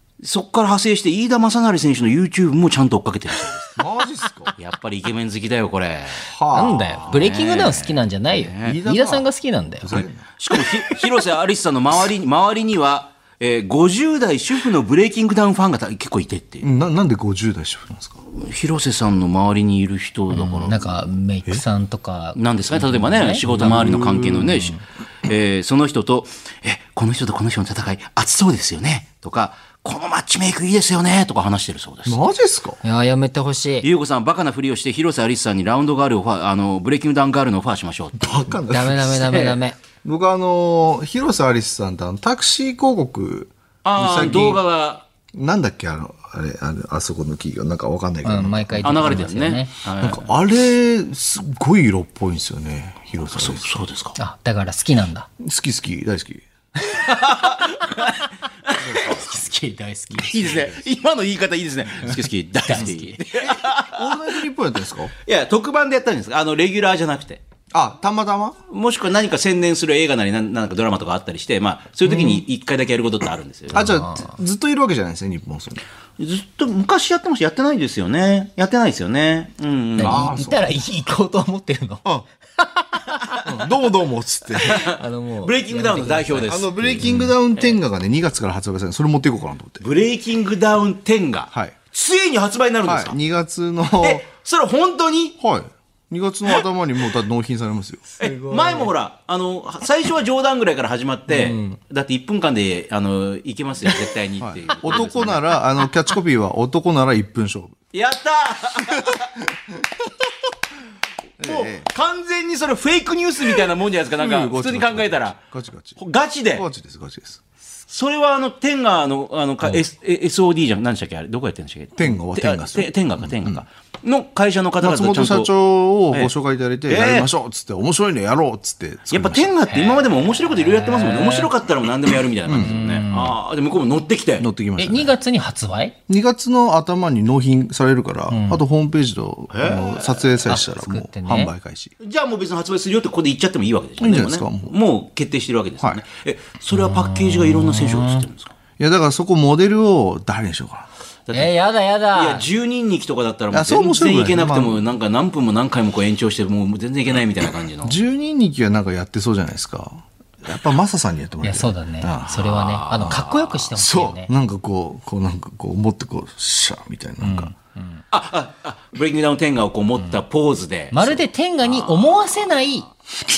そこから派生して飯田正成選手の YouTube もちゃんと追っかけてるそうマですジっす か やっぱりイケメン好きだよこれは なんだよ。ブレイキングダウン好きなんじゃないよ。ね飯田さんが好きなんだよ。しかもひ広瀬アリスさんの周りに周りには、えー50代主婦のブレイキングダウンファンがた結構いてっていうななんで50代主婦なんですか広瀬さんの周りにいる人だから、なんか、メイクさんとか、なんですかね例えばね、仕事周りの関係のね、しえーその人と、え、この人とこの人の戦い、熱そうですよねとか、このマッチメイクいいですよねとか話してるそうです。マジっすかいや、やめてほしい。ゆうこさん、バカなふりをして、広瀬アリスさんにラウンドガールをファー、あの、ブレイキングダウンガールのオファーしましょう。バカなダメダメダメ ダメ。僕はあのー広瀬アリスさんってあのタクシー広告ああ、最近動画が、なんだっけあのあれあれあそこの企業なんかわかんないけど、うん、毎回あ、出流れてきまるすよね。。はなんいかあれすっごい色っぽいんですよね広瀬アリスそうですか。あ、だから好きなんだ。好き好き大好き好き、大好き。いいですね。今の言い方いいですね。好き好き、大好き。オいールナイトニッポンやったんですかや、特番でやったんですかあの、レギュラーじゃなくて。あたまたまもしくは何か専念する映画なり、なんなんかドラマとかあったりして、まあ、そういう時に一回だけやることってあるんですよ。あじゃあずずっといるわけじゃないですね日本それずっと昔やってました。やってないですよね。やってないですよね。うんうん。あー何いたらいい行こうと思ってるの。うんどうもどうもっつってあのもうブ。レイキングダウンの代表であすの。ブレイキングダウン10がね2月から発売されるそれ持っていこうかなと思ってブレイキングダウン10が、はいついに発売になるんではすいか、 2月のえ、それ本当にはい。2月の頭にもうだって納品されますよ。え前もほら、あの、最初は冗談ぐらいから始まって、だって1分間で、あの、いけますよ、絶対にっていう。 男なら、あの、キャッチコピーは男なら1分勝負。やった ーもう完全にそれフェイクニュースみたいなもんじゃないですか、なんか普通に考えたら。ガチガチ。ガチガチでガ。チです、ガチです。それはあの、天ガの、あの、か S- SOD じゃん、何でしたっけあれ、どこやってんでしたっけ天下はて天下ですよて天下か、天下か。の会社の方々松とちゃ本社んと長をご紹介いただいて、ええやりましょうっつって、面白いのやろうっつって。やっぱ天下って今までも面白いこといろいろやってますもんね。面白かったらもう何でもやるみたいな感じですよね。ああ、で、向こうも乗ってきて。乗ってきまえ、した、ね。 2月に発売2月の頭に納品されるから、あとホームページと、あの撮影さえしたらあもう作ってね販売開始。じゃあもう別に発売するよってここで言っちゃってもいいわけでしょいいんじゃないですかももううもう決定してるわけですよはねい。え、それはパッケージがいろんな選手が映ってるんですかいや、だからそこモデルを誰にしようかだってえー、やだやいや、だ。 10人に行きとかだったらもうあそう全面白い然ね行けなくても、なんか何分も何回もこう延長して、もう全然行けないみたいな感じのな。。12日はなんかやってそうじゃないですか。やっぱマサさんにやってもいらや、いたそうだね。それはね、あの、かっこよくしてほしいよそねう。。なんかこう、こうなんかこう、持ってこう、シャーみたいな、なんか。あ、あ、あ、ブレイキングダウンテンガをこう持ったポーズで。まるで天下に思わせない